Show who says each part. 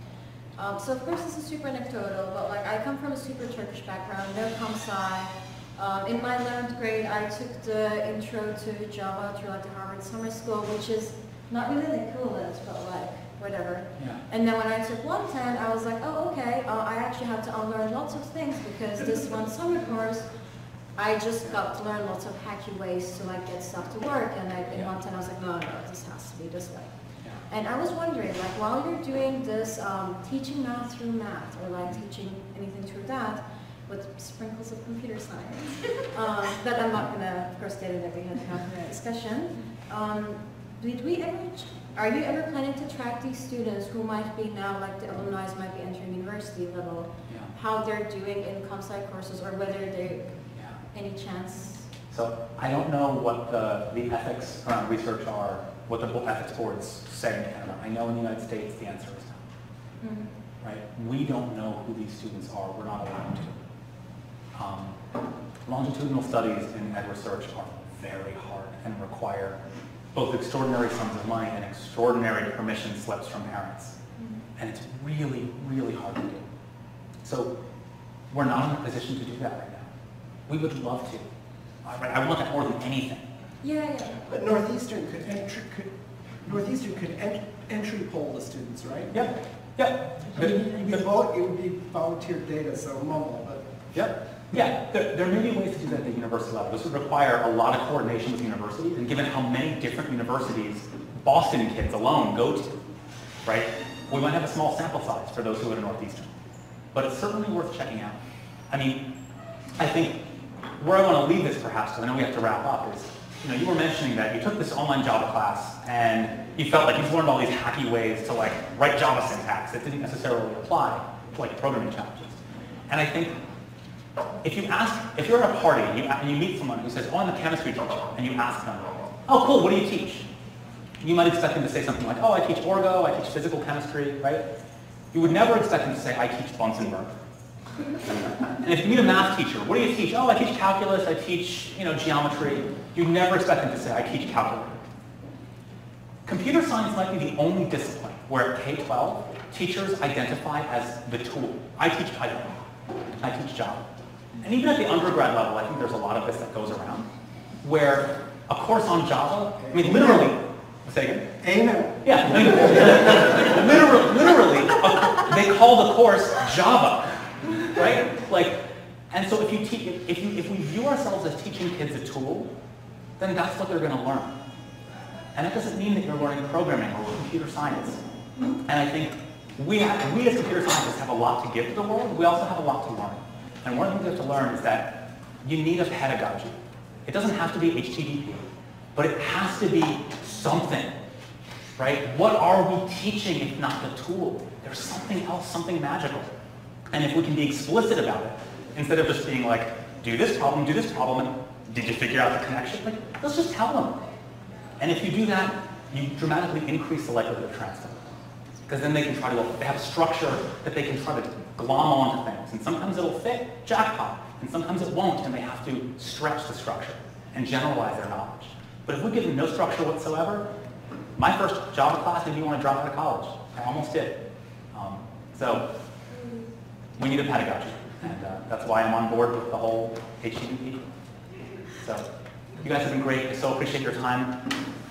Speaker 1: Um, so of course this is super anecdotal, but like I come from a super Turkish background, no ComSci. Um, in my 11th grade, I took the intro to Java through like the Harvard Summer School, which is not really the equivalent, but like whatever.
Speaker 2: Yeah.
Speaker 1: And then when I took 110, I was like, oh, okay, uh, I actually have to unlearn lots of things because this one summer course, I just got to learn lots of hacky ways to like get stuff to work. And I, in
Speaker 2: Yeah.
Speaker 1: 110, I was like, no, no, this has to be this way.
Speaker 2: Yeah.
Speaker 1: And I was wondering, like, while you're doing this, um, teaching math through math, or like teaching anything through that, with sprinkles of computer science, um, that I'm not gonna, of course, get into, we had to have a discussion. Um, did we ever, are you ever planning to track these students who might be now, like the alumni might be entering university level,
Speaker 2: Yeah.
Speaker 1: how they're doing in ComSci courses, or whether they,
Speaker 2: Yeah.
Speaker 1: any chance?
Speaker 2: So I don't know what the, the ethics around research are, what the ethics boards say in Canada. I know in the United States the answer is no,
Speaker 1: Mhm.
Speaker 2: right? We don't know who these students are. We're not allowed to. Um, longitudinal studies in ed research are very hard and require both extraordinary sums of money and extraordinary permission slips from parents. Mm-hmm. And it's really, really hard to do. So we're not in a position to do that right now. We would love to. I, I want that more than anything.
Speaker 1: Yeah, yeah.
Speaker 3: But Northeastern could entry, could, Northeastern could en- entry poll the students, right?
Speaker 2: Yeah, yeah.
Speaker 3: I mean, it'd be it would be volunteer data, so mumble, but
Speaker 2: Yep. Yeah, there, there may be ways to do that at the university level. This would require a lot of coordination with universities, and given how many different universities Boston kids alone go to, right, we might have a small sample size for those who live in Northeastern. But it's certainly worth checking out. I mean, I think where I want to leave this perhaps, because I know we have to wrap up, is, you know, you were mentioning that you took this online Java class and you felt like you've learned all these hacky ways to like write Java syntax that didn't necessarily apply to like programming challenges. And I think if you ask, if you're at a party and you, and you meet someone who says, oh, I'm a chemistry teacher, and you ask them, oh, cool, what do you teach? You might expect them to say something like, oh, I teach orgo, I teach physical chemistry, right? You would never expect them to say, I teach Bunsen burner. and if you meet a math teacher, what do you teach? Oh, I teach calculus, I teach, you know, geometry. You'd never expect them to say, I teach calculus. Computer science might be the only discipline where at K-12, teachers identify as the tool. I teach Python. I teach Java. And even at the undergrad level, I think there's a lot of this that goes around, where a course on Java, I mean, literally, say again?
Speaker 3: Amen.
Speaker 2: Yeah, literally, literally a, they call the course Java, right? Like, and so if you teach, if you if we view ourselves as teaching kids a tool, then that's what they're going to learn. And that doesn't mean that you're learning programming or computer science. And I think we have, we as computer scientists have a lot to give to the world. We also have a lot to learn. And one thing we have to learn is that you need a pedagogy. It doesn't have to be HTDP, but it has to be something, right? What are we teaching if not the tool? There's something else, something magical. And if we can be explicit about it, instead of just being like, do this problem, do this problem, and did you figure out the connection? Like, let's just tell them. And if you do that, you dramatically increase the likelihood of transfer. Because then they can try to, they have a structure that they can try to glom onto things. And sometimes it'll fit, jackpot. And sometimes it won't, and they have to stretch the structure and generalize their knowledge. But if we give them no structure whatsoever, my first Java class made me want to drop out of college. I almost did. Um, so we need a pedagogy. And uh, that's why I'm on board with the whole HTDP. So you guys have been great. I so appreciate your time.